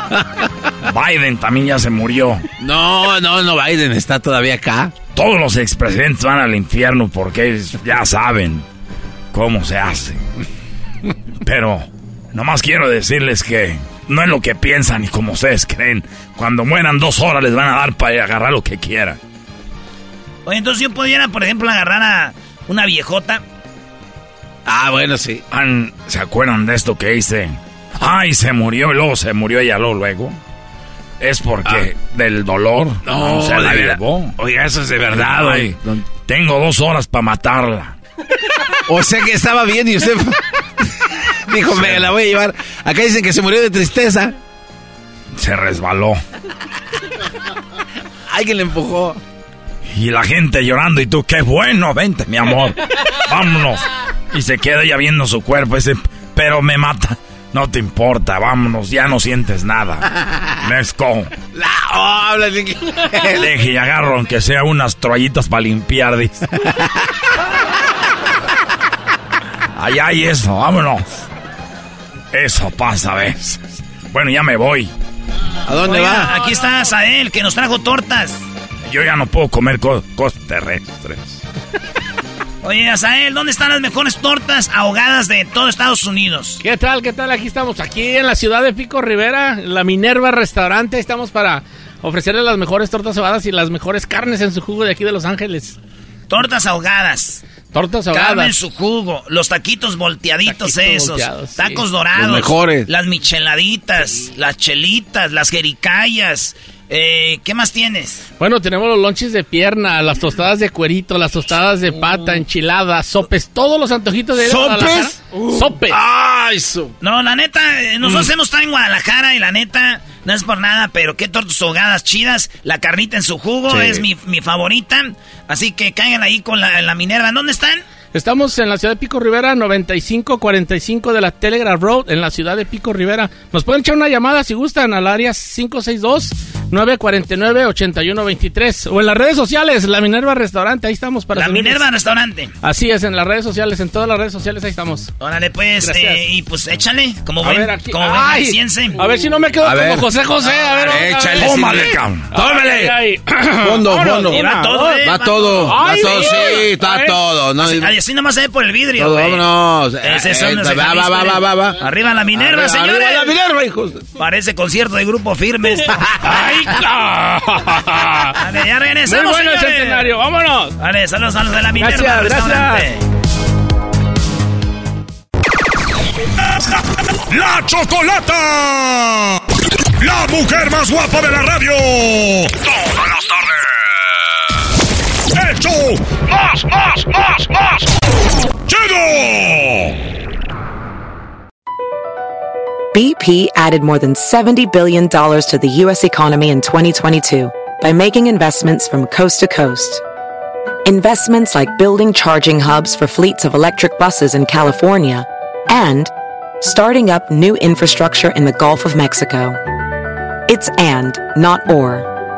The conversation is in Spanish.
Biden también ya se murió. No, no, no, Biden está todavía acá. Todos los expresidentes van al infierno porque ya saben cómo se hace. Pero nomás quiero decirles que no es lo que piensan y como ustedes creen. Cuando mueran dos horas les van a dar para agarrar lo que quieran. Oye, entonces yo pudiera, por ejemplo, agarrar a una viejota. Ah, bueno, sí. ¿Se acuerdan de esto que hice? Ay, se murió y luego se murió ella luego, luego. Es porque del dolor Ah. No, se la llevó. Oiga, eso es de verdad, oye. Tengo dos horas para matarla. O sea que estaba bien y usted dijo, me la voy a llevar. Acá dicen que se murió de tristeza. Se resbaló. Alguien le empujó. Y la gente llorando y tú, qué bueno, vente, mi amor. Vámonos. Y se queda ella viendo su cuerpo. Dice, pero me mata. No te importa, vámonos, ya no sientes nada. Let's go. La, oh. Deje y agarro aunque sea unas toallitas para limpiar, dice. Allá hay eso, vámonos. Eso pasa a veces. Bueno, ya me voy. ¿A dónde Oiga, va? Aquí está Sael, que nos trajo tortas. Yo ya no puedo comer co- cosas terrestres. Oye, Azael, ¿dónde están las mejores tortas ahogadas de todo Estados Unidos? ¿Qué tal? ¿Qué tal? Aquí estamos, aquí en la ciudad de Pico Rivera, la Minerva Restaurante. Estamos para ofrecerles las mejores tortas ahogadas y las mejores carnes en su jugo de aquí de Los Ángeles. Tortas ahogadas. Tortas Carne en ahogadas. su jugo, los taquitos volteaditos Taquitos esos, volteados, sí. tacos dorados, Los mejores. las micheladitas, las chelitas, las jericayas. Eh, ¿Qué más tienes? Bueno, tenemos los lonches de pierna, las tostadas de cuerito, las tostadas de pata, enchiladas, sopes, todos los antojitos de Guadalajara. Uh. Sopes. ¡Ay, su! No, la neta, eh, nosotros Mm. hemos estado en Guadalajara y la neta, no es por nada, pero qué tortas ahogadas chidas. La carnita en su jugo Sí. es mi, mi favorita. Así que caigan ahí con la, la Minerva. ¿Dónde están? Estamos en la ciudad de Pico Rivera, 9545 de la Telegraph Road, en la ciudad de Pico Rivera. Nos pueden echar una llamada si gustan al área 562-949-8123 o en las redes sociales, La Minerva Restaurante, ahí estamos para La servirles. Minerva Restaurante. Así es, en las redes sociales, en todas las redes sociales, ahí estamos. Órale, pues, eh, y pues échale, como A buen, ver, aquí- como ¡Ay! jalisciense. A ver si no me quedo A como ver. José José. A ver, Échale, a ver. Tómale, cabrón. ¡Tómale! Ay, ay. Fondo, fondo. Y va todo, eh. Va todo, va Ay, todo, sí. está todo. No, Así, nomás se ve por el vidrio, todo, vámonos. Ese Eh, eh, va, va, va, va, va. Arriba la Minerva, señores. arriba la Minerva, hijos. Parece concierto de grupo firme esto. Ay, ca- Vale, ya Muy regresamos, bueno el señores. centenario, vámonos. Vale, saludos a los de la Minerva. Gracias, restaurante. ¡La Chocolata! ¡La mujer más guapa de la radio! ¡Todas las tardes! ¡Hecho! ¡Más, más, más, más! ¡Chido! BP added more than $70 billion to the U.S. economy in 2022 by making investments from coast to coast. Investments like building charging hubs for fleets of electric buses in California and starting up new infrastructure in the Gulf of Mexico. It's and, not or.